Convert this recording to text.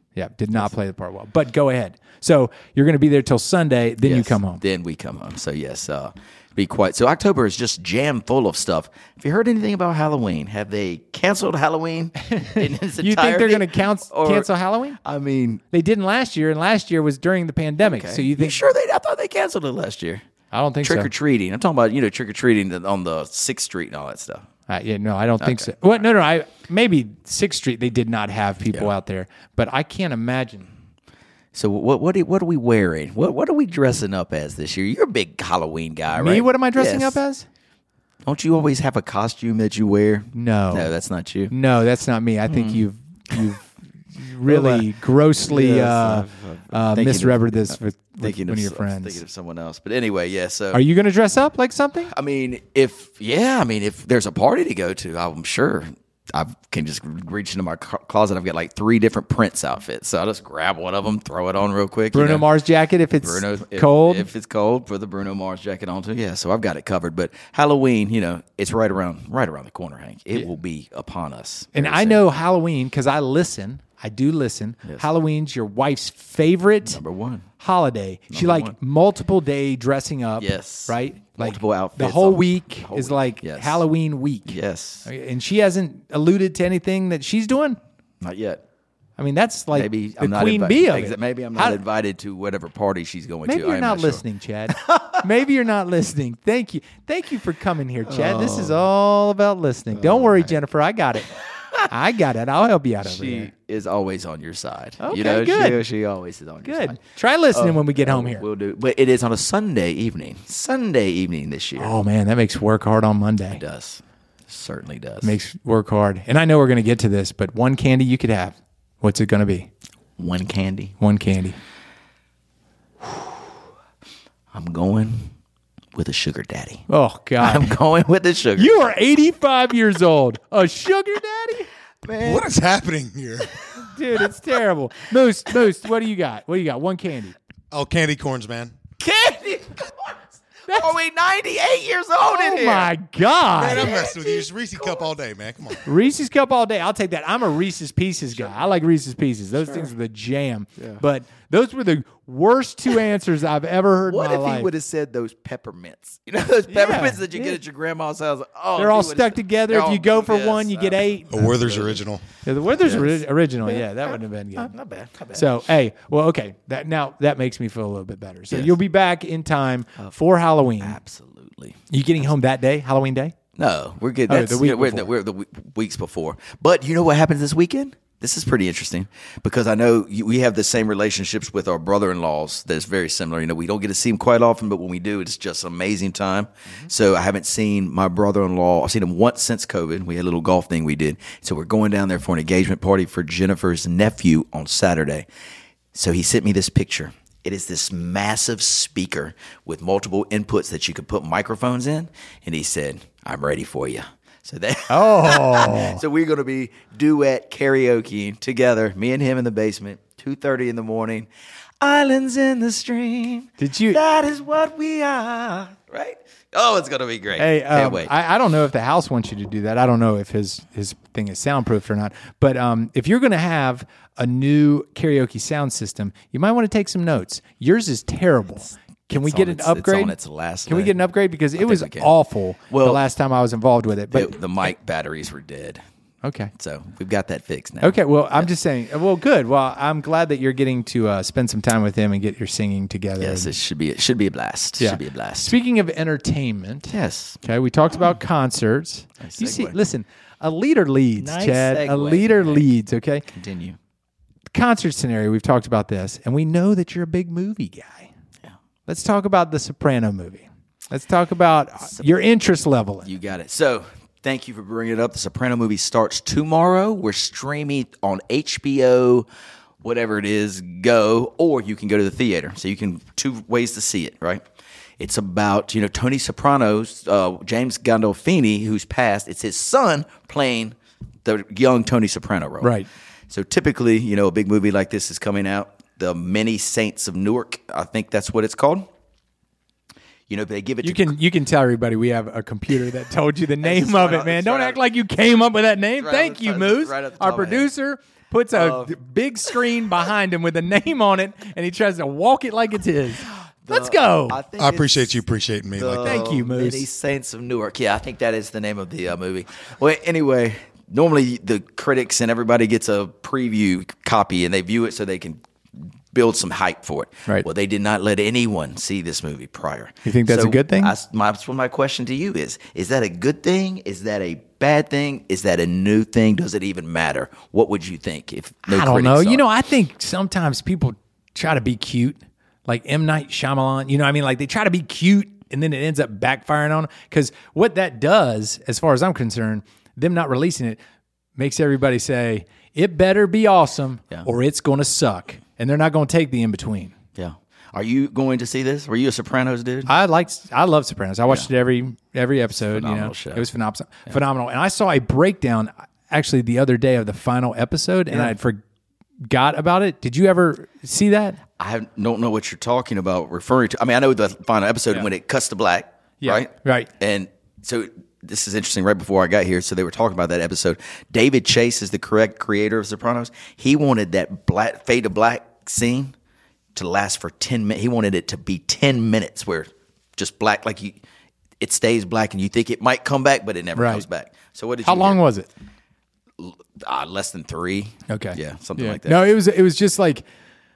Yeah, did not play the part well. But go ahead. So you're going to be there till Sunday. Then you Yes, come home. Then we come home. So yes, uh, be quite. So October is just jam full of stuff. Have you heard anything about Halloween? Have they canceled Halloween? In its You think they're entirety? going to count, Or- cancel Halloween? I mean, They didn't last year, and last year was during the pandemic. So you think? sure they? I thought they canceled it last year. I don't think Trick so. or treating. I'm talking about you know trick or treating on the Sixth Street and all that stuff. Uh, yeah, no, I don't think so. What? No, no. I maybe Sixth Street. They did not have people out there, but I can't imagine. So what what do- what are we wearing? What what are we dressing up as this year? You're a big Halloween guy, right? Me? What am I dressing Yes. up as? Don't you always have a costume that you wear? No. no, that's not you. No, that's not me. I think you've you've really grossly uh, yes, uh, uh, thinking of- misrepresented this with, with Thinking one of, of your s- Uh, friends. thinking of someone else. But anyway, yeah. So Are you going to dress up like something? I mean, if yeah, I mean, if there's a party to go to, I'm sure I can just reach into my co- closet. I've got like three different Prince outfits, so I'll just grab one of them, throw it on real quick. you Bruno know. Mars jacket if it's Bruno, if- cold. If, it's cold, put the Bruno Mars jacket on too. Yeah, so I've got it covered. But Halloween, you know, it's right around right around the corner, Hank. It will be upon us. and very I soon. know Halloween because I listen. I do listen. Halloween's your wife's favorite number one. holiday. she like multiple day dressing up. Yes. right. Like Multiple The outfits whole on- week the whole is week. like Yes. Halloween week. Yes, And she hasn't alluded to anything that she's doing. not yet. I mean, that's like Maybe the I'm not queen invi- bee of exa- it. Maybe I'm How- not invited to whatever party she's going Maybe to. you're I'm not sure. listening, Chad. maybe you're not listening. Thank you. Thank you for coming here, Chad. This Oh. is all about listening. Don't worry, Jennifer. I got it. I got it. I'll help you out over She here. is always on your side. Okay, you know, good. She, she always is on your Good. side. Try listening when we get home here. "Oh, We'll do, but it is on a Sunday evening. Sunday evening this year. Oh man, that makes work hard on Monday. It does certainly does. Makes work hard. And I know we're going to get to this, but one candy you could have. What's it going to be? one candy. One candy. I'm going with a sugar daddy. Oh I'm God, going with a sugar. you are 85 years old. A sugar daddy, What is happening here? dude. It's terrible. Moose, Moose, what do you got? What do you got? One candy. Oh, candy corns, man. candy. Are we 98 years old in Oh here? my God. Man, I'm messing with you. It's Reese cup all day, man. Come on. Reese's cup all day. I'll take that. I'm a Reese's Pieces guy. I like Reese's Pieces. Those things are the jam. But those were the worst two answers I've ever heard What in my if he life. would have said those peppermints? You know those peppermints that you yeah. get at your grandma's house. Oh, They're if he all would've stuck said- together. they're If all- you go for yes, one, you uh, get eight. A Werther's original. Yeah, the Werther's ori- original. Yeah, that wouldn't have been good. Uh, Not bad. Not bad. So hey, well, okay. That now that makes me feel a little bit better. So you'll be back in time Uh, for Halloween. Absolutely. You getting home that day, Halloween day? No, we're good. Oh, That's, the week yeah, we're, before. we're the we- weeks before. But you know what happens this weekend? This is pretty interesting because I know you, we have the same relationships with our brother-in-laws that's very similar. You know, we don't get to see them quite often, but when we do, it's just an amazing time. So I haven't seen my brother-in-law. I've seen him once since COVID. We had a little golf thing we did. So we're going down there for an engagement party for Jennifer's nephew on Saturday. So he sent me this picture. It is this massive speaker with multiple inputs that you could put microphones in. And he said, I'm ready for you. So that Oh so we're gonna be duet karaoke together, me and him in the basement, two thirty in the morning. Islands in the stream. Did you- That is what we are. Right? Oh, it's gonna be great. Hey, Can't um, wait. I, I don't know if the house wants you to do that. I don't know if his his thing is soundproofed or not. But um, if you're going to have a new karaoke sound system, you might want to take some notes. Yours is terrible. can we it's get on an its- it's upgrade? on its last can we leg. get an upgrade because it was we can. awful the Well- last time I was involved with it? But the, the mic batteries were dead. okay, So we've got that fixed now. okay. Well, I'm just saying. Well, good. Well, I'm glad that you're getting to uh, spend some time with him and get your singing together. Yes, And- it should be it should be a blast. yeah. Should be a blast. Speaking of entertainment, Yes. Okay, we talked about concerts. you see, listen, a leader leads, Nice Chad. a segue, leader Nick. leads. Okay, Continue. concert scenario. We've talked about this, and we know that you're a big movie guy. Let's talk about the Soprano movie. Let's talk about uh, your interest level. In. it. You got it. So, thank you for bringing it up. The Soprano movie starts tomorrow. We're streaming on HBO, whatever it is, go, or you can go to the theater. So, you can two ways to see it, right? It's about, you know, Tony Soprano's, uh, James Gandolfini, who's passed. It's his son playing the young Tony Soprano role. Right. So typically, you know, a big movie like this is coming out. The Many Saints of Newark, I think that's what it's called. You know, they give it You to can you can tell everybody we have a computer that told you the name right out- of it, man. it's Don't right act out- like you came up with that name. right out Thank the you, top- Moose. right out the Our top of my head. producer puts a d- big screen behind him with a name on it, and he tries to walk it like it's his. Let's go. think I it's appreciate you appreciating me. like that. Thank you, Moose. Many Saints of Newark. Yeah, I think that is the name of the uh, movie. Well, anyway, normally the critics and everybody gets a preview copy and they view it so they can build some hype for it. Right. Well, they did not let anyone see this movie prior. You think that's So a good thing? I, my, that's what my question to you is: Is that a good thing? Is that a bad thing? Is that a new thing? Does it even matter? What would you think if no I don't critics know. saw You it? know, I think sometimes people try to be cute, like M Night Shyamalan. You know, what I mean, like they try to be cute, and then it ends up backfiring on because what that does, as far as I'm concerned, them not releasing it makes everybody say it better be awesome or it's going to suck, and they're not going to take the in between. Yeah. Are you going to see this? Were you a Sopranos dude? I liked, I love Sopranos. I watched it every every episode. You know, Phenomenal show. it was phenom- phenomenal. And I saw a breakdown actually the other day of the final episode, and I had forgot about it. Did you ever see that? I have- don't know what you're talking about referring to. I mean, I know the final episode when it cuts to black, Yeah, right? right. And so this is interesting. Right before I got here, so they were talking about that episode. David Chase is the correct creator of Sopranos. He wanted that black fade to black scene to last for ten minutes. He wanted it to be ten minutes where just black, like you, it stays black, and you think it might come back, but it never Right. comes back. So what did How you long hear? was it? uh, less than three? Okay. yeah, something like that. No, it was it was just like